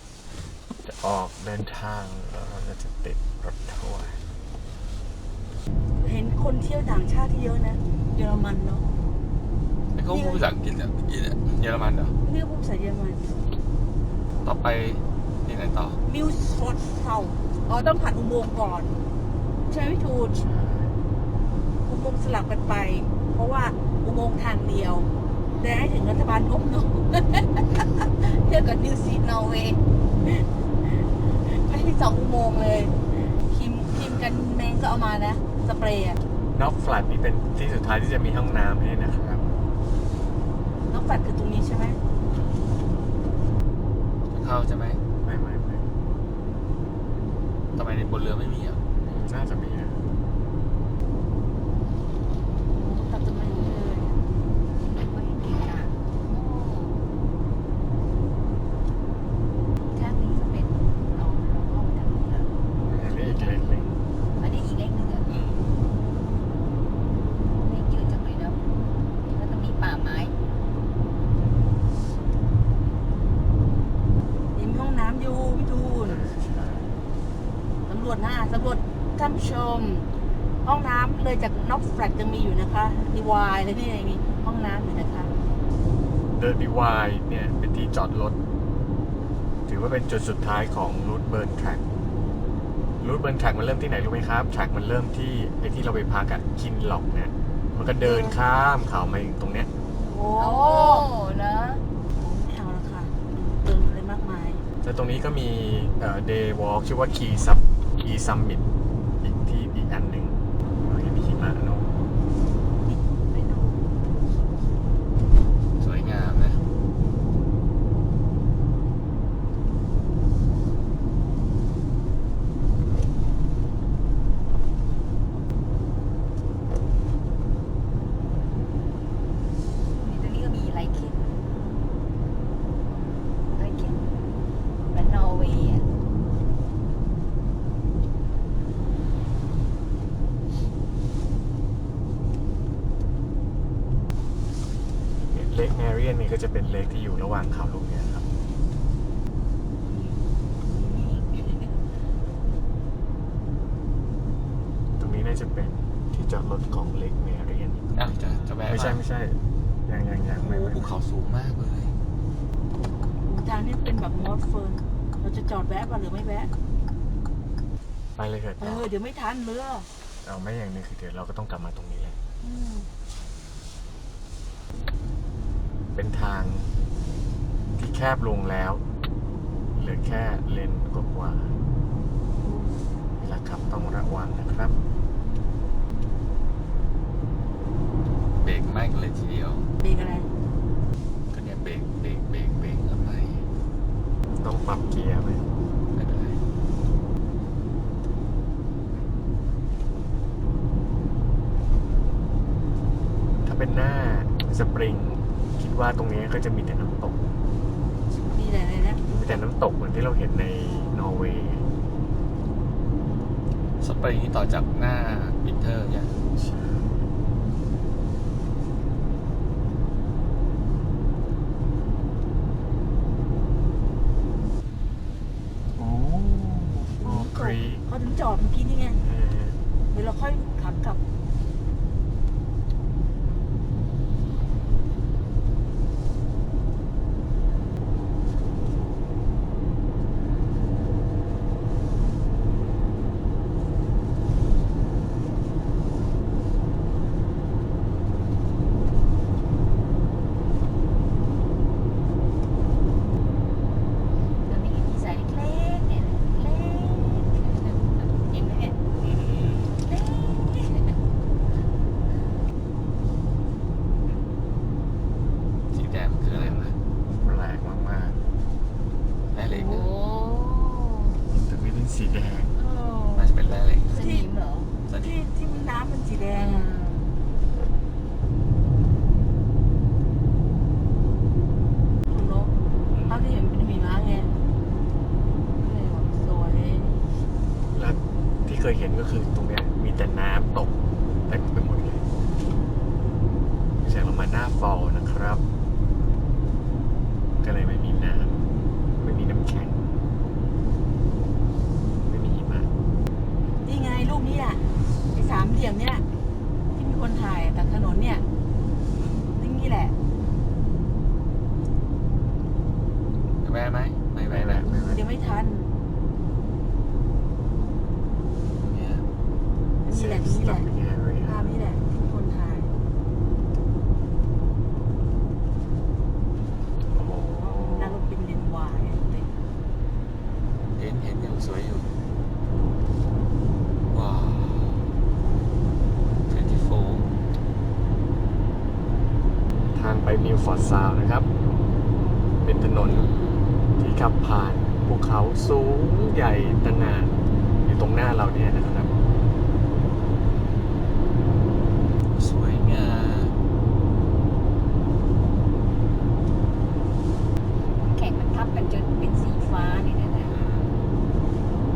จะออกเดินทางแล้วเราก็จะติดรถทัวร์เห็นคนเที่ยวต่างชาติที่เยอะนะ เยอรมันเนาะแล้วเขาพูดภาษาอังกฤษเนี่ยเมื่อกี้เนี่ยเยอรมันเหรอเรียกพูดภาษาเยอรมันต่อไปที่ไหนต่อมิวสอดเซาอ๋อต้องผ่านอุโมงค์ก่อน ใช่ไหมพี่ทูนอุโมงค์สลับกันไป เพราะว่าอุโมงค์ทางเดียว แต่ให้ถึงรัฐบาลอบนมเทียบกับนิวซีนอร์เวย์ไม่ใช่สองอุโมงค์เลยครีมครีมกันแมงก็เอามานะ สเปรย์อะนอกแฟลตนี่เป็นที่สุดท้ายที่จะมีห้องน้ำให้นะครับ น้องแฟดคือตรงนี้ใช่ไหมเข้าใช่ไหมไม่ไม่ไม่ทำไมในบนเรือไม่มีอะ น่าจะมีนะ ตัดต้นไม้เลยไม่เก่งอะโอ้ถ้านี้ก็เป็นเอาเราเข้ามาทางนี้แล้ว อันนี้อีกเล็กหนึง อันนี้อีกเลขหนึ่งอะ อืม เลขเยอะจังเลยเนาะแล้วก็มีป่าไม้ ยังมีห้องน้ำอยู่พี่ทูน ใช่ สำรวจหน้าสำรวจท่านผู้ชม ห้องน้ำเลยจากน็อกแฟลตยังมีอยู่นะคะดีวายเลยนี่ยังมีห้องน้ำอยู่นะคะเดอะดีวายเนี่ย เป็นที่จอดรถ ถือว่าเป็นจุดสุดท้ายของรูทเบิร์นแทร็กรูทเบิร์นแทร็กมันเริ่มที่ไหนรู้ไหมครับแทร็กมันเริ่มที่ไอ้ที่เราไปพักอะคินล็อกเนี่ยมันก็เดินข้ามเขามาถึงตรงเนี้ย โอ้โอ้เนอะไม่เอาละค่ะเดินอะไรมากมายแต่ตรงนี้ก็มีเอ่อ day walk ชื่อว่า key sub key summit อีกที่อีกอันหนึ่งโอเคมีหิมะเนอะ ไปดู สวยงามนะ นี่ตรงนี้ก็มีไรเคนไรเคนเป็นนอร์เวย์อะ เลกแมเรียนนี่ก็จะเป็นเลกที่อยู่ระหว่างเขาลูกเนี้ยครับ ตรงนี้น่าจะเป็นที่จอดรถของเลกแมเรียนอะจะจะแวะไม่ใช่าไม่ใช่ยังยังยังไม่โอ้ไม่ภูเขาสูงมากเลยทางนี้เป็นแบบมอสเฟิร์นเราจะจอดแวะป่ะหรือไม่แวะ ไปเลยเถิดเออเดี๋ยวไม่ทันเรือเอาไม่อย่างหนึงคือเดี๋ยวเราก็ต้องกลับมาตรงนี้เลยอืม เป็นทางที่แคบลงแล้ว เหลือแค่เลนกว่าๆเวลาขับต้องระวังนะครับเบรกไม่กันเลยทีเดียวเบรกอะไรก็เนี่ยเบรกเบรกเบรกเบรกทำไมต้องปรับเกียร์ไหมไม่เป็นไรถ้าเป็นหน้าสปริงคิด ว่าตรงนี้ก็จะมีแต่น้ำตก มีแต่อะไรนะมีแต่น้ำตกเหมือนที่เราเห็นในนอร์เวย์สปริงนี่ต่อจากหน้าวินเทอร์เนี่ยโอ้โอ้ครีเขาถึงจอดเมื่อกี้นี่ไงเดี๋ยวเราค่อยขับกลับ แล้วมีมีสายเล็กๆเนี่ยเล็กเห็นไหมเนี่ยเล็ก สีแดงมันคืออะไรวะ แปลกมาก แร่เหล็ก โอ้ ๆแต่ไม่เป็นสีแดง น่าจะเป็นแร่เหล็ก สนิมเหรอ สนิ ที่ ม ที่มันน้ำมันสีแดงอือะมคุณนกภาพที่เห็นเป็นมีม้าไงเลยบอกสวยและที่เคยเห็นก็คือตรงเนี้ยมีแต่น้ำตกเต็มไปหมดเลยแสดงว่ามาหน้าฟอลนะครับใกก็เลยไม่มีน้ำไม่มีน้ำแข็ง ไม่มีหิมะ นี่ไงรูปนี้อะไอ้ สามเหลี่ยมเนี่ยที่มีคนถ่ายแต่ถนนเนี่ยนี่แหละ แวะไหมไม่ ไม่ แวะ แวะไม่แวะ ยังไม่ทัน เนี่ย นี่แหละนี่แหละ Stopping area ภาพนี้แหละที่มีคนถ่าย โอ้โห นั่งรถเป็นเลนส์วายเลย เห็นเห็นอยู่สวยอยู่ ว้าว24 ทางไปมิว ฟอร์ดซาวนะครับ เป็นถนนที่ขับผ่านภูเขาสูงใหญ่ตระหนานอยู่ตรงหน้าเราเนี่ยนะครับ สวยงาม แข่งมันทับกันจนเป็นสีฟ้าเลยนะนะ